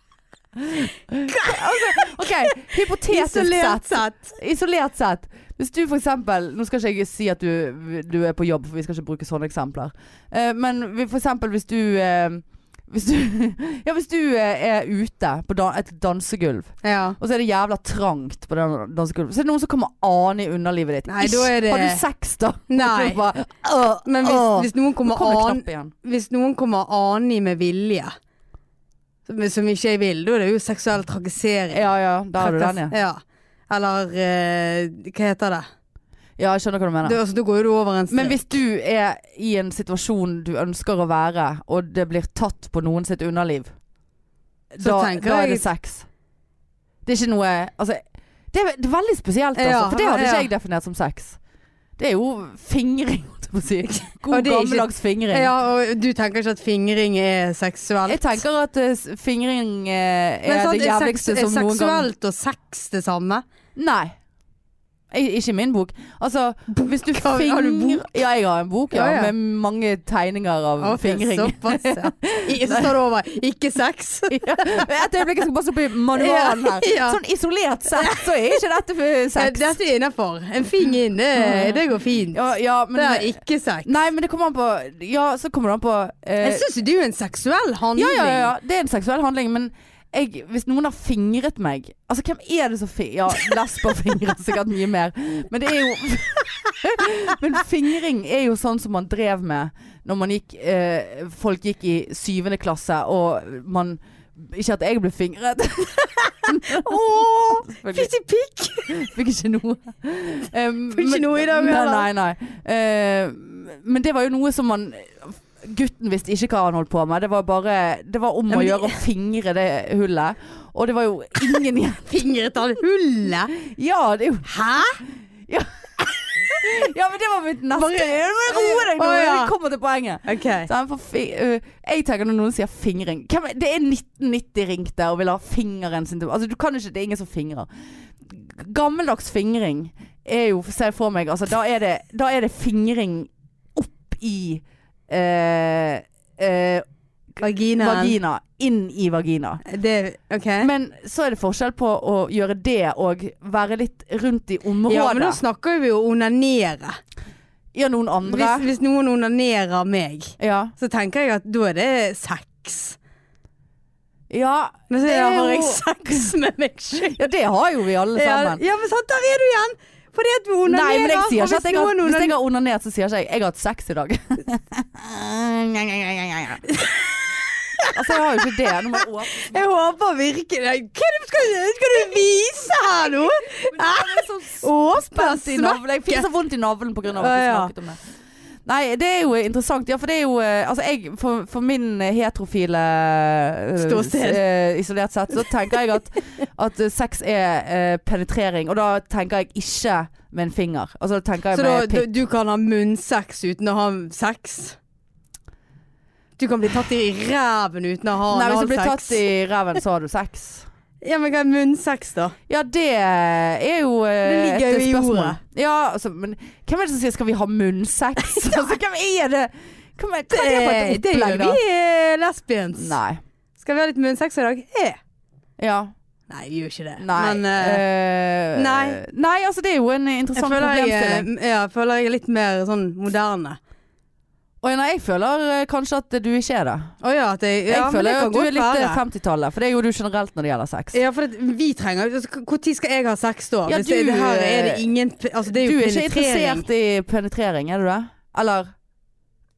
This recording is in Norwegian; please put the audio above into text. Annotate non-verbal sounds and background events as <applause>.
Altså, Ok, ok, hypotetisk Isolert sett. sett. Isolert sett. Hvis du for eksempel Nå skal ikke jeg si at du, du er på jobb, for vi skal ikke bruke sånne eksempler. Eh, Men vi- for eksempel hvis du eh, hvis du, <laughs> ja, hvis du eh, er ute på da, et dansegulv, Ja. og så er det jævla trangt på den dansegulvet, så er det noen som kommer ane i underlivet ditt. Nei, da er det- Har du sex, da? <laughs> Nei. Og du bare, «Åh, Men hvis, åh». hvis noen Nå kommer kom det an knapp igjen. Hvis noen kommer ani med vilje, som, som ikke jeg vil, da er det jo seksuell trakassering. Ja, ja, der har du den, ja. ja. Eller eh, hva heter det? Ja, jeg skjønner hva du Du, mener. altså, da går jo du over en strek. Men hvis du er i en situasjon du ønsker å være, og det blir tatt på noen sitt underliv, Så da, tenker da er det jeg- sex. Det er ikke noe Altså, det er, det er veldig spesielt, altså. Ja, for det hadde ja. ikke jeg definert som sex. Det er jo fingring, <laughs> holdt jeg på å si. Og God det er ikke- gammeldags fingring. Ja, og du tenker ikke at fingring er seksuelt? Jeg tenker at eh, s- fingring eh, Men er sant, det jævligste seks- som noen gang seksuelt og sex det samme? Nei. I- Ikke i min bok. Altså, hvis du Har- har du fingrer Ja, jeg har en bok ja, Ja, ja. med mange tegninger av Ok, fingring. <laughs> Såpass, ja. I, så står det over 'ikke sex'. Et øyeblikk, jeg skal bare stå på manualen her. Ja, ja. Sånn isolert sett så er ikke <laughs> dette for sex. Eh, Dette er innafor. En fing inn, det, det går fint. Ja, ja, Det er men, ikke sex. nei, men det kommer an på Ja, så kommer det an på eh, Jeg syns det er jo en seksuell handling. ja, ja, ja, ja, det er en seksuell handling, men jeg, hvis noen har fingret meg Altså, hvem er det som fi- Ja, lesber <laughs> fingrer sikkert mye mer, men det er jo <laughs> Men fingring er jo sånn som man drev med når man gikk eh, Folk gikk i syvende klasse, og man Ikke at jeg ble fingret. <laughs> Åh, Selvfølgelig. Fitti pikk! <laughs> Fikk ikke noe. Um, Fikk ikke men- noe i dag, Nei, nei, heller. nei. Eh, men det var jo noe som man Gutten visste ikke hva han holdt på med. Det var bare Det var om Ja, å men det- gjøre å fingre det hullet. Og det var jo ingen <laughs> igjen. Fingret han hullet? Ja, det er jo Hæ? Ja, men det var mitt neste Roe deg nå! Å, ja. Vi kommer til poenget. Ok. Så han får fi eh, jeg tenker når noen sier fingring Hvem, er- Det er 1990 ringte og vil ha fingeren sin til Altså, du kan ikke Det er ingen som fingrer. Gammeldags fingring er jo Se for meg, altså, da er det, da er det fingring opp i eh, eh, Vaginaen. vagina inn i vagina. Det, ok. Men så er det forskjell på å gjøre det og være litt rundt i området. ja, Ja, men nå snakker vi jo onanere. noen andre. Hvis, hvis noen onanerer meg, Ja. så tenker jeg at da er det sex. Ja, Men så det er har jo- jeg sex med meg sjøl. ja, det har jo vi alle Ja, sammen. ja, men sant, der er du igjen! Fordi at du onanerer. Nei, men jeg sier og ikke at jeg har, noen hvis onanerer- jeg har onanert, så sier ikke jeg 'jeg har hatt sex i <laughs> dag'. altså, jeg har jo ikke det. Nå må jeg åpne Jeg håper virkelig Hva er det du skal, skal du vise her nå? Hæ? Åpen vondt i navlen. Jeg fikk så vondt i navlen pga. at vi Å, ja. snakket om det. Nei, det er jo interessant. Ja, for det er jo eh, Altså, jeg For, for min heterofile eh, Ståsted. eh, isolert sett, så tenker jeg <laughs> at, at eh, sex er eh, penetrering. Og da tenker jeg ikke med en finger. Altså, da tenker jeg Så da, med du, pikk. du kan ha munnsex uten å ha sex? Du kan bli tatt i ræven uten å ha Nei, hvis du blir analsex? tatt i ræven, så har du sex. Ja, men hva er munnsex, da? Ja, det er jo eh, Det ligger et jo i spørsmål. ordet. Ja, altså, men hvem er det som sier 'skal vi ha <laughs> munnsex'? altså, hvem er det? Hvem er, hva er det for et det opplegg, gjør da? vi eh, lesbians. Nei. Skal vi ha litt munnsex i dag? Eh. Ja. Nei, vi gjør ikke det. Nei. Men eh, eh, nei. nei, altså det er jo en jeg, interessant føler jeg, problemstilling. eh, ja, jeg føler jeg er litt mer sånn moderne. Og nei, jeg føler eh, kanskje at du ikke er det. Å ja, at jeg, ja, jeg men det føler kan at du godt er litt være. eh, 50-tallet, for det er jo du generelt når det gjelder sex. Ja, for det, vi trenger altså, Når skal jeg ha sex da? Ja, Hvis det, du, eh, det her er det ingen pe- altså, Det er Du jo er ikke penetrering. interessert i penetrering, er du det? Eller